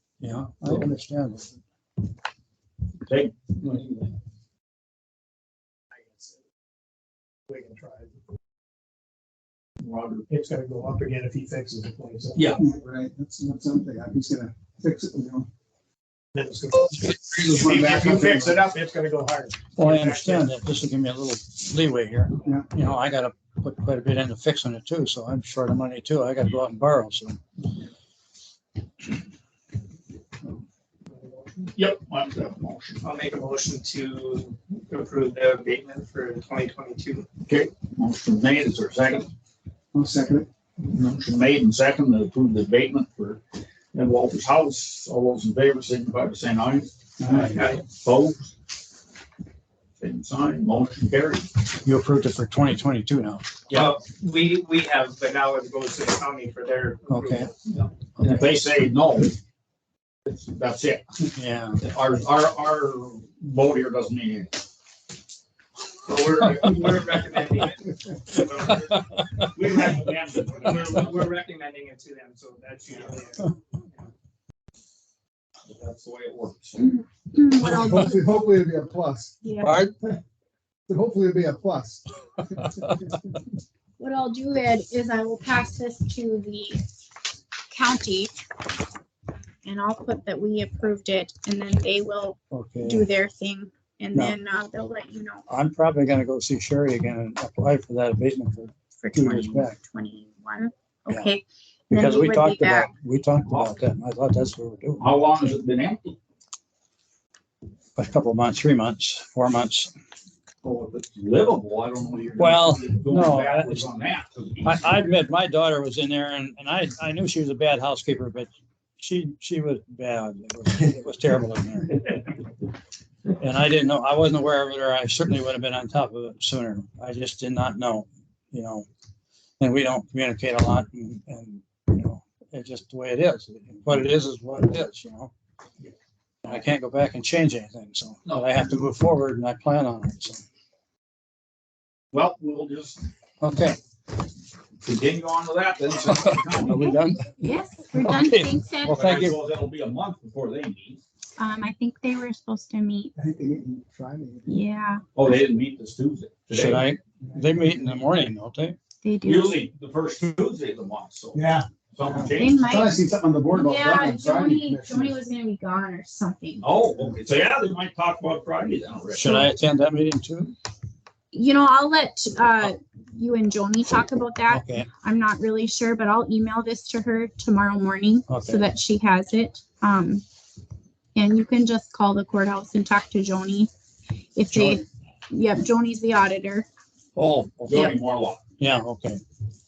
Yeah, I understand. Take, We can try. Roger. It's gonna go up again if he fixes the place. up. Yeah. Right, that's not something, I'm just gonna fix it, you know. Then it's gonna- If you fix it up, it's gonna go higher. Well, I understand that. This will give me a little leeway here. Yeah. You know, I gotta put quite a bit into fixing it too, so I'm short of money too. I gotta go out and borrow, so. Yep. I'm gonna motion. I'll make a motion to approve the abatement for twenty twenty-two. Motion made, is there a second? I'll second it. Motion made and second to approve the abatement for Ed Walters House. All those in favor, signify by saying aye. Aye. Opposed? Same sign, motion carried. You approved it for twenty twenty-two now. Yeah. Well, We, we have, but now it goes to the county for their. approval. Okay. And if they say no, it's- that's it. Yeah. Our, our, our vote here doesn't mean anything. But we're, we're recommending it. We recommend it. We're, we're recommending it to them, so that's usually. That's the way it works. Hmm, What else? Hopefully, hopefully it'll be a plus, Yeah, Bart? hopefully it'll be a plus. what I'll do Ed, is I will pass this to the county. And I'll put that we approved it and then they will Okay. do their thing and No. then uh, they'll let you know I'm probably gonna go see Sherry again and apply for that abatement for- for Two years twenty back. twenty-one. Yeah. Okay, Then because we we would be talked about, back. we talked about that. and I thought that's what we're doing. How long has it been empty? A couple of months, three months, four months. Oh, if it's livable, I don't know. you're Well, going no, backwards On that. 'cause I, I admit, my daughter was in there and, and I, I knew she was a bad housekeeper, but she, she was bad. It was, it was terrible in there. And I didn't know, I wasn't aware of it, or I certainly would have been on top of it sooner. I just did not know, you know. And we don't communicate a lot and, and, you know, it's just the way it is. What it is is what it is, you know. And I can't go back and change anything, so, but I have to move forward and I plan on it, so, Well, we'll just okay. continue on to that then. since it's Are coming. we done? yes, we're done. Okay. Thanks Ed. Well, thank you. Well, That'll be a month before they meet. Um, I think they were supposed to meet, I think they meet in Friday. yeah, Oh, they didn't meet this Tuesday. Today. Should I, they meet in the morning, don't they? they do. Usually the first Tuesday of the month, so Yeah. something They changed. I thought I might, seen something on the board about. yeah, Friday, Friday Joni, commission. Joni was gonna be gone or something. Oh, okay, so yeah, they might talk about Friday then already. Should I attend that meeting too? You know, I'll let uh, you and Joni talk about that. Okay, I'm not really sure, but I'll email this to her tomorrow morning so okay, that she has it. Um, and you can just call the courthouse and talk to Joni if they, yep, Joni's the auditor. Oh. Yeah. Jody Morlock. yeah, okay.